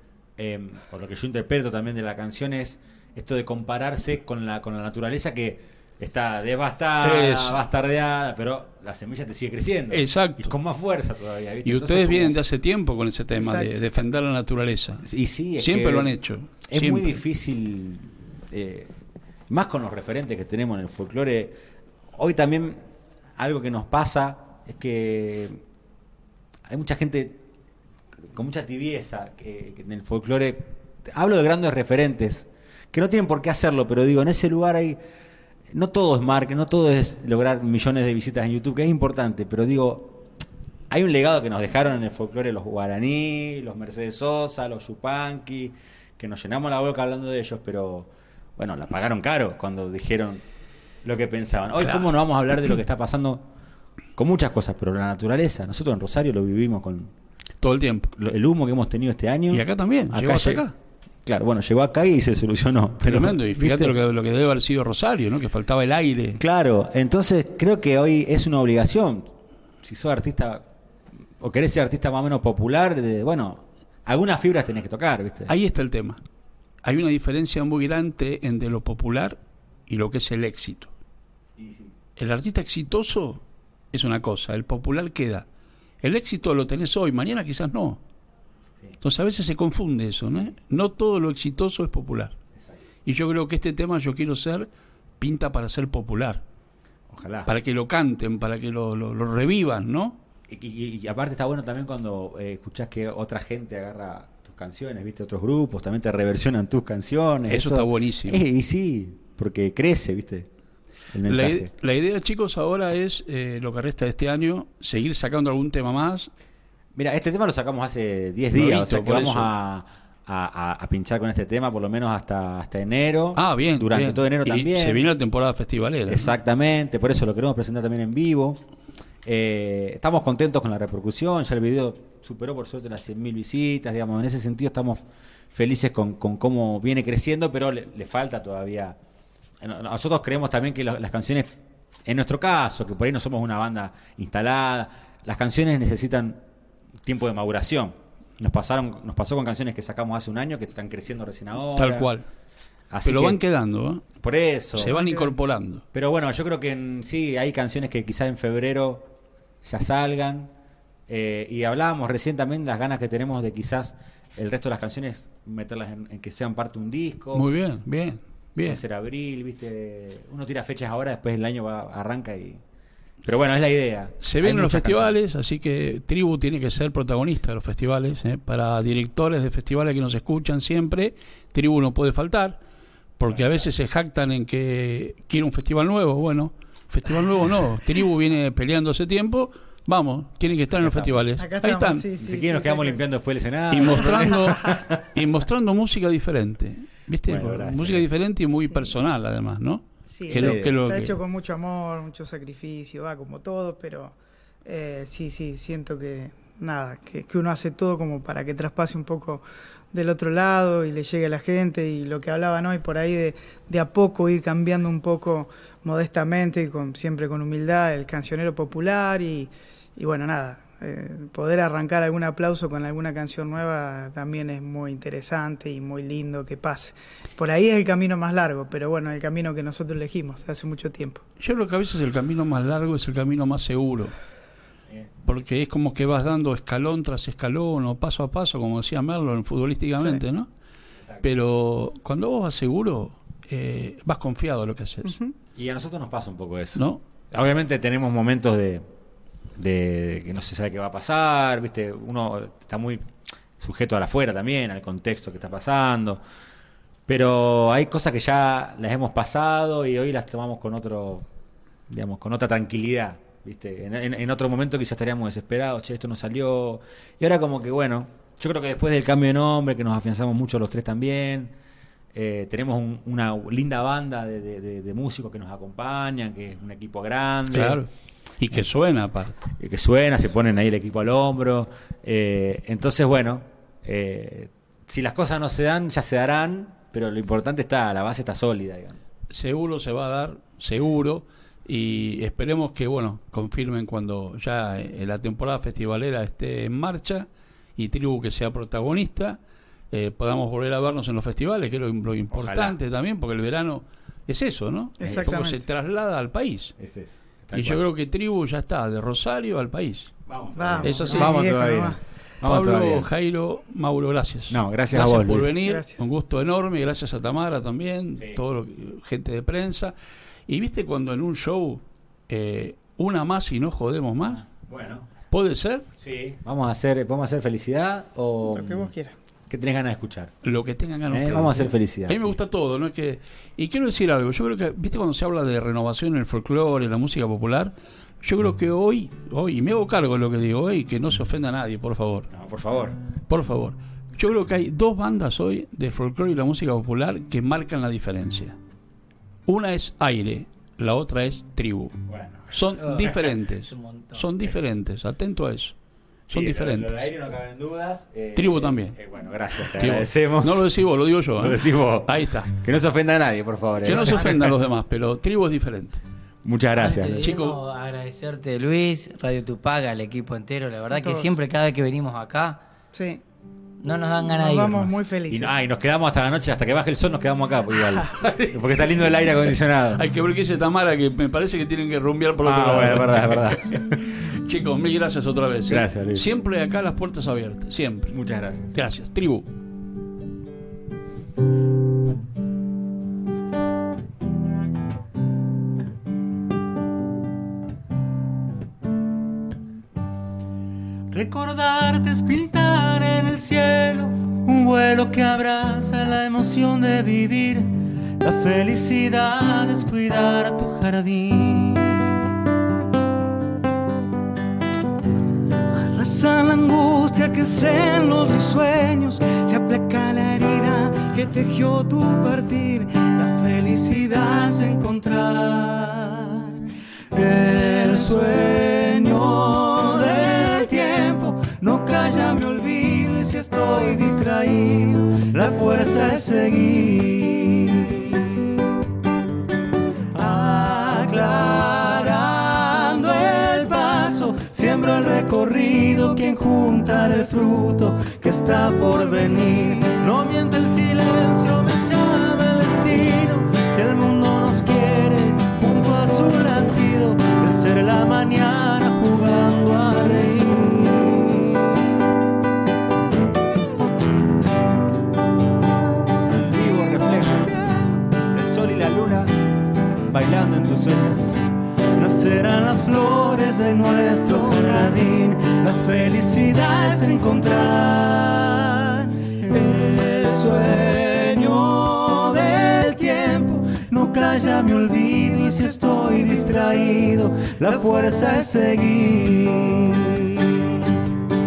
eh, o lo que yo interpreto también de la canción es esto de compararse con la, con la naturaleza que está devastada, Eso. bastardeada, pero la semilla te sigue creciendo. Exacto. Y con más fuerza todavía. ¿viste? Y Entonces, ustedes como- vienen de hace tiempo con ese tema de defender la naturaleza. Y sí, es Siempre que lo han hecho. Es siempre. muy difícil, eh, más con los referentes que tenemos en el folclore. Hoy también algo que nos pasa es que hay mucha gente con mucha tibieza que, en el folclore. Hablo de grandes referentes que no tienen por qué hacerlo, pero digo, en ese lugar hay. No todo es marketing, no todo es lograr millones de visitas en YouTube, que es importante, pero digo, hay un legado que nos dejaron en el folclore los guaraní, los Mercedes Sosa, los Yupanqui, que nos llenamos la boca hablando de ellos, pero bueno, la pagaron caro cuando dijeron lo que pensaban. Hoy, Claro. ¿cómo no vamos a hablar de lo que está pasando con muchas cosas? Pero la naturaleza, nosotros en Rosario lo vivimos con Todo el tiempo. el humo que hemos tenido este año. Y acá también, llegó hasta acá. Claro, bueno, llegó acá y se solucionó. Pero, Tremendo. Y fíjate lo que, lo que debe haber sido Rosario, ¿no? Que faltaba el aire. Claro, entonces creo que hoy es una obligación. Si sos artista o querés ser artista más o menos popular, de, bueno, algunas fibras tenés que tocar, ¿viste? Ahí está el tema. Hay una diferencia muy grande entre lo popular y lo que es el éxito. El artista exitoso es una cosa, el popular queda. El éxito lo tenés hoy, mañana quizás no. Entonces a veces se confunde eso, ¿no? No todo lo exitoso es popular. Y yo creo que este tema, Yo quiero ser, pinta para ser popular. Ojalá. Para que lo canten, para que lo, lo- lo revivan, ¿no? Y, y- y aparte está bueno también cuando eh, escuchás que otra gente agarra canciones, ¿viste? Otros grupos también te reversionan tus canciones. Eso está buenísimo. Eh, y sí, porque crece, ¿viste? El La, mensaje. ide- la idea, chicos, ahora es, eh, lo que resta de este año, seguir sacando algún tema más. Mira, este tema lo sacamos hace 10 Lo he días, o sea que vamos a, a- pinchar con este tema por lo menos hasta, hasta enero. Ah, bien. Durante bien. todo enero Y también. Se viene la temporada festivalera. Exactamente, por eso lo queremos presentar también en vivo. Eh, estamos contentos con la repercusión, ya el video superó por suerte las 100.000 visitas, digamos, en ese sentido estamos felices con, con cómo viene creciendo, pero le, le falta todavía. no- Nosotros creemos también que las canciones, en nuestro caso, que por ahí no somos una banda instalada, las canciones necesitan tiempo de maduración. nos pasaron, nos pasó con canciones que sacamos hace un año que están creciendo recién ahora. Tal cual. Así Pero que, van quedando, ¿eh? por eso. se van incorporando. Pero bueno, yo creo que en- sí, hay canciones que quizás en febrero ya salgan. Eh, y hablábamos recién también las ganas que tenemos de quizás el resto de las canciones meterlas en, en que sean parte de un disco. Muy bien, bien, bien. Puede ser abril, viste. Uno tira fechas ahora, después el año va, arranca y. Pero bueno, es la idea. Se Hay ven en los festivales, así que Tribu tiene que ser protagonista de los festivales. ¿eh? Para directores de festivales que nos escuchan siempre, Tribu no puede faltar, porque a veces se jactan en que quiere un festival nuevo. Bueno, festival nuevo no. Tribu viene peleando hace tiempo. Vamos, tienen que estar en los estamos. festivales. Acá Ahí estamos, están. sí, sí, siquiera nos sí, quedamos limpiando después el escenario. Y mostrando, y mostrando música diferente. ¿Viste? Bueno, gracias. música diferente y muy Sí. personal, además, ¿no? Sí, Que lo- está, que lo está que- hecho con mucho amor, mucho sacrificio, va como todo, pero eh, sí, sí, siento que nada, que, que uno hace todo como para que traspase un poco del otro lado y le llegue a la gente y lo que hablaban hoy por ahí de, de a poco ir cambiando un poco modestamente, y con, siempre con humildad, el cancionero popular y, y bueno, nada, eh, poder arrancar algún aplauso con alguna canción nueva también es muy interesante y muy lindo que pase. Por ahí es el camino más largo, pero bueno, el camino que nosotros elegimos hace mucho tiempo. Yo creo que a veces el camino más largo es el camino más seguro. Porque es como que vas dando escalón tras escalón o paso a paso, como decía Merlon, futbolísticamente, Sí. ¿no? Pero cuando vos vas seguro, eh, vas confiado en lo que haces. Y a nosotros nos pasa un poco eso. ¿no? Obviamente tenemos momentos de, de que no se sabe qué va a pasar, ¿viste? Uno está muy sujeto al afuera también, al contexto que está pasando. Pero hay cosas que ya las hemos pasado y hoy las tomamos con otro, digamos, con otra tranquilidad, ¿viste? En, otro momento quizás estaríamos desesperados, che, esto no salió. Y ahora como que bueno, yo creo que después del cambio de nombre, que nos afianzamos mucho los tres también, eh, tenemos un- una linda banda de- de- de músicos que nos acompañan, que es un equipo grande. Claro. Y que suena aparte. eh, que suena, se ponen ahí el equipo al hombro. eh, entonces, bueno, eh, si las cosas no se dan, ya se darán, pero lo importante está, la base está sólida, digamos. Seguro se va a dar, seguro. Y esperemos que, bueno, confirmen cuando ya eh, la temporada festivalera esté en marcha y Tribu que sea protagonista, eh, podamos volver a vernos en los festivales, que es lo, lo importante también, porque el verano es eso, ¿no? Es como Exactamente. se traslada al país. Ese Y yo creo que Tribu ya está, de Rosario al país. Vamos, Vamos, Eso sí. vamos todavía. nomás. Vamos Pablo, todavía. Jairo, Mauro, gracias. No, gracias a vos, por Luis. venir. Gracias. Un gusto enorme. Gracias a Tamara también, Sí. todo lo que- gente de prensa. Y viste cuando en un show eh, una más y no jodemos más. Bueno, ¿Puede ser? sí. Vamos a hacer, ¿podemos hacer felicidad o Lo que vos quieras. Qué tenés ganas de escuchar? Lo que tengan ganas Eh, ustedes, vamos a hacer ¿eh? felicidad, A mí me gusta todo, ¿no? Es que, y quiero decir algo. Yo creo que, viste, cuando se habla de renovación en el folclore, en la música popular, yo creo que hoy, hoy, y me hago cargo de lo que digo hoy, que no se ofenda a nadie, por favor. No, por favor. Por favor. Yo creo que hay dos bandas hoy de folclore y la música popular que marcan la diferencia. Una es aire, la otra es tribu. Bueno. Son diferentes. Son diferentes. Atento a eso. Son Sí, diferentes. Lo, lo de aire no caben dudas. eh, Tribu también. eh, bueno, gracias, te Tribu. agradecemos. No lo decís vos, lo digo yo. Lo ¿eh? decís vos. Ahí está. Que no se ofenda a nadie, por favor. Que eh. no se ofendan los demás, pero tribu es diferente. Muchas gracias. Antes Luis. Chico. agradecerte Luis, Radio Tupac, al equipo entero. La verdad A que siempre cada vez que venimos acá Sí, no nos dan ganas nos de vamos muy Y, felices. ah, y nos quedamos hasta la noche, hasta que baje el sol, nos quedamos acá, pues, igual. Porque está lindo el aire acondicionado. Hay que ver qué dice Tamara, que me parece que tienen que rumbear por otro Ah, lado. bueno, es verdad, es verdad. Chicos, mil gracias otra vez. ¿eh? Gracias, Luis. Siempre acá las puertas abiertas, siempre. Muchas gracias. Gracias. Tribu. Recordarte es pintar en el cielo un vuelo que abraza la emoción de vivir. La felicidad es cuidar tu jardín. Arrasa la angustia que se en los risueños, se aplaca la herida que tejió tu partir. La felicidad es encontrar el sueño del tiempo. No calla, me olvido y si estoy distraído, la fuerza es seguir. Aclarando el paso, siembro el recorrido, quien juntará el fruto que está por venir. No miente el silencio, es seguir.